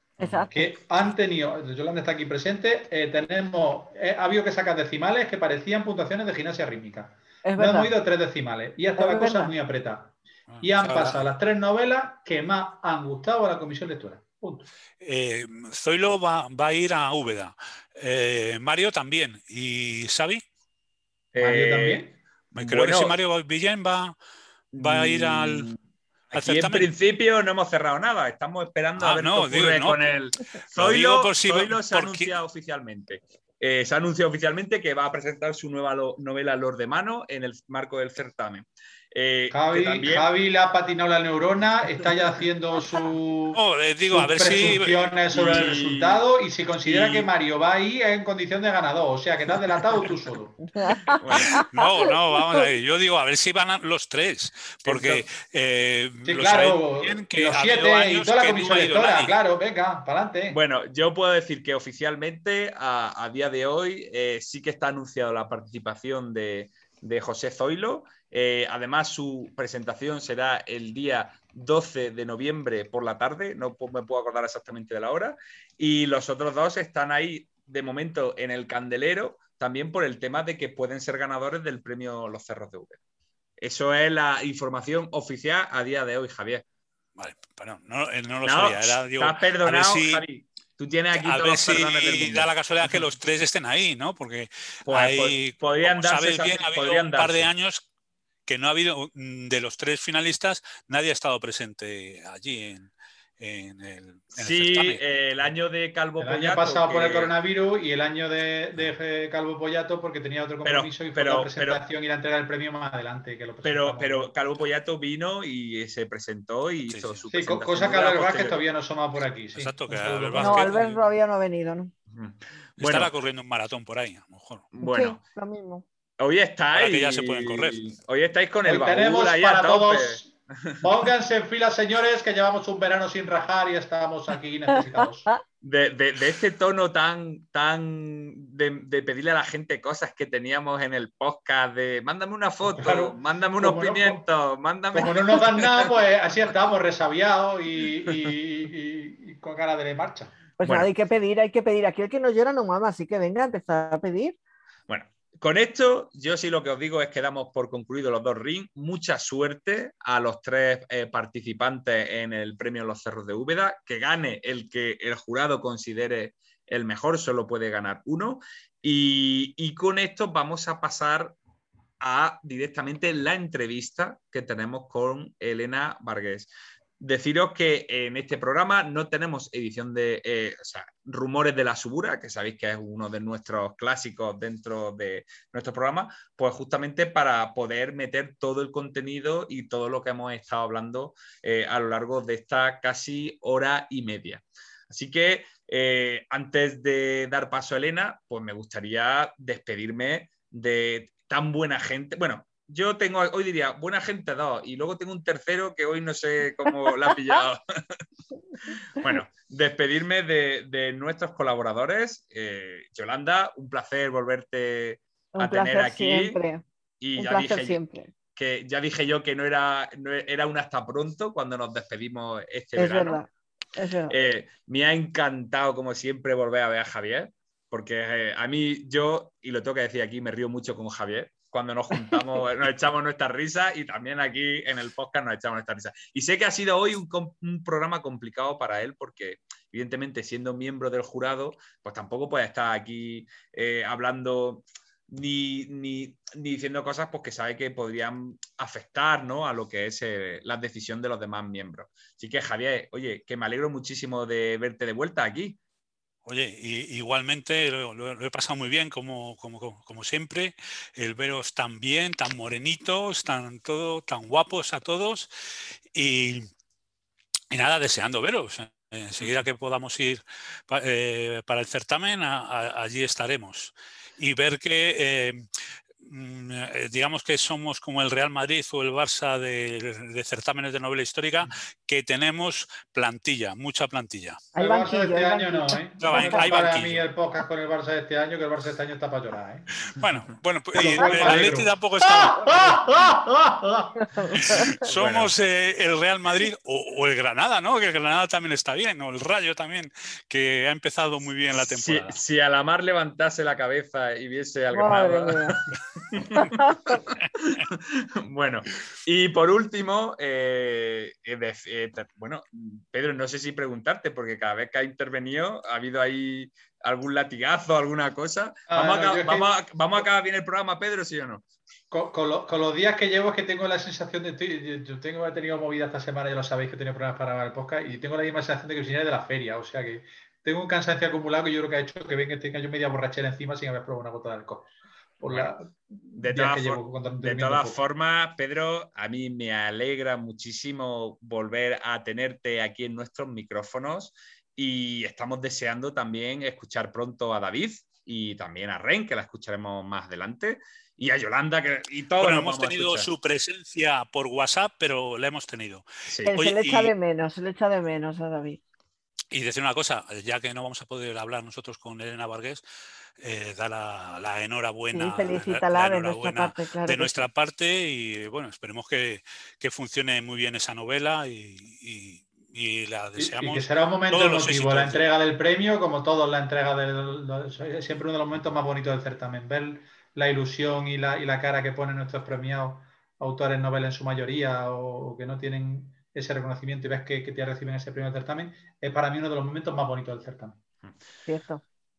que han tenido, Yolanda está aquí presente, eh, tenemos, ha habido que sacar decimales que parecían puntuaciones de gimnasia rítmica. no hemos ido tres decimales y hasta la cosa muy apretada. Ah, y han pasado las tres novelas que más han gustado a la comisión lectora. Punto. Eh, Zoilo va, a ir a Úbeda. Eh, Mario también. ¿Y Xavi? Mario también. Creo que si Mario Villén va, va a ir al. Mm, en principio no hemos cerrado nada, estamos esperando a ah, ver no, qué ocurre con el Zoilo. se ha anunciado oficialmente. Eh, se ha anunciado oficialmente que va a presentar su nueva novela Lord de Mano en el marco del certamen. Eh, Javi, le ha patinado la neurona, está ya haciendo su, oh, digo, a ver presunciones sobre el resultado y si considera que Mario va ahí en condición de ganador, o sea que te has delatado tú solo. no, no, vamos a ver, yo digo, a ver si van los tres, porque eh, claro, que los siete y toda la comisión electoral, claro, venga, para adelante. Bueno, yo puedo decir que oficialmente a, día de hoy eh, sí que está anunciado la participación de, de José Zoilo eh, además, su presentación será el día 12 de noviembre por la tarde, no me puedo acordar exactamente de la hora, y los otros dos están ahí de momento en el candelero, también por el tema de que pueden ser ganadores del premio Los Cerros de Uber. Eso es la información oficial a día de hoy, Javier. Vale, pero no, no lo sabía. Era, estás perdonado, Javi. Tú tienes aquí a ver si da la casualidad que los tres estén ahí, ¿no? Porque pues, hay, podrían darse, bien, ha habido un par de años que no ha habido, mm, de los tres finalistas, nadie ha estado presente allí en, el. sí, el, año de Calvo el Año pasado por el coronavirus y el año de, Calvo Pollato porque tenía otro compromiso y fue la presentación y la entrega del premio más adelante. Que lo pero, pero Calvo Pollato vino y se presentó y hizo su Sí, cosa que Albert Vázquez todavía no soma por aquí. Exacto, que Albert Vázquez. No, Albert todavía no ha venido, ¿no? Estará corriendo un maratón por ahí, a lo mejor. Bueno, lo mismo. Hoy estáis. que ya se pueden correr. Hoy estáis con el baúl tenemos para todos. Pónganse en fila, señores, que llevamos un verano sin rajar y estamos aquí necesitados. De, este tono tan, tan de, pedirle a la gente cosas que teníamos en el podcast, de mándame una foto, mándame unos pimientos, mándame. Como no nos dan nada, pues así estamos, resabiados y, con cara de marcha. Pues nada, hay que pedir, hay que pedir. Aquí el que no llora no mama, así que venga, empezar a pedir. Bueno, con esto, yo sí lo que os digo es que damos por concluido los dos rings. Mucha suerte a los tres eh, participantes en el premio Los Cerros de Úbeda. Que gane el que el jurado considere el mejor, solo puede ganar uno. Y, con esto vamos a pasar a directamente la entrevista que tenemos con Elena Vargas deciros que en este programa no tenemos edición de eh, rumores de la subura, que sabéis que es uno de nuestros clásicos dentro de nuestro programa, pues justamente para poder meter todo el contenido y todo lo que hemos estado hablando eh, a lo largo de esta casi hora y media. Así que eh, antes de dar paso a Elena, pues me gustaría despedirme de tan buena gente. Bueno, yo tengo, hoy diría, buena gente dos, y luego tengo un tercero que hoy no sé cómo la ha pillado. bueno, despedirme de, nuestros colaboradores. Eh, Yolanda, un placer volverte a tener aquí. Siempre. Y ya dije, siempre. Que ya dije yo que no era, era un hasta pronto cuando nos despedimos este verano. Eh, me ha encantado, como siempre, volver a ver a Javier, porque eh, a mí, yo, y lo tengo que decir aquí, me río mucho con Javier cuando nos juntamos, nos echamos nuestra risa y también aquí en el podcast nos echamos nuestra risa. Y sé que ha sido hoy un, programa complicado para él porque evidentemente siendo miembro del jurado, pues tampoco puede estar aquí eh, hablando ni, ni, diciendo cosas porque que sabe que podrían afectar ¿no? a lo que es eh, la decisión de los demás miembros. Así que Javier, oye, que me alegro muchísimo de verte de vuelta aquí. Oye, igualmente lo, he pasado muy bien, como, siempre. El veros tan bien, tan morenitos, tan, todo, tan guapos a todos. Y, nada, deseando veros. Enseguida que podamos ir eh, para el certamen, allí estaremos. Y ver que eh, eh, digamos que somos como el Real Madrid o el Barça de, certámenes de novela histórica, que tenemos plantilla, mucha plantilla. Hay banquillo, este año no, ¿eh? No, hay, para mí el podcast con el Barça de este año, que el Barça de este año está para llorar, ¿eh? Bueno, bueno, pues, y el Atleti tampoco está. somos eh, el Real Madrid o, el Granada, ¿no? Que el Granada también está bien, o el Rayo también, que ha empezado muy bien la temporada. Si, si Alamar levantase la cabeza y viese al Granada. bueno, y por último, eh, eh, bueno, Pedro, no sé si preguntarte, porque cada vez que ha intervenido ha habido ahí algún latigazo, alguna cosa. Ah, vamos, a, vamos, a, acabar bien el programa, Pedro, sí o no. Con, los días que llevo es que tengo la sensación de yo tengo he tenido movida esta semana, ya lo sabéis que he tenido problemas para el podcast y tengo la misma sensación de que viniera de la feria, o sea que tengo un cansancio acumulado que yo creo que ha hecho que venga que tenga yo media borrachera encima sin haber probado una gota de alcohol de todas, formas, Pedro, a mí me alegra muchísimo volver a tenerte aquí en nuestros micrófonos y estamos deseando también escuchar pronto a David y también a Ren, que la escucharemos más adelante, y a Yolanda, que y todos. Bueno, hemos tenido su presencia por WhatsApp, pero la hemos tenido. se le echa de menos, se le echa de menos a David. Y decir una cosa, ya que no vamos a poder hablar nosotros con Elena Vargas, eh, da la, enhorabuena, de, nuestra parte, y bueno, esperemos que, funcione muy bien esa novela y, la deseamos. Y, que será un momento emotivo, la entrega del premio, como todos la entrega del... siempre uno de los momentos más bonitos del certamen, ver la ilusión y la, y la cara que ponen nuestros premiados autores novela en su mayoría o, que no tienen ese reconocimiento y ves que, que te reciben ese premio del certamen, es para mí uno de los momentos más bonitos del certamen. Cierto.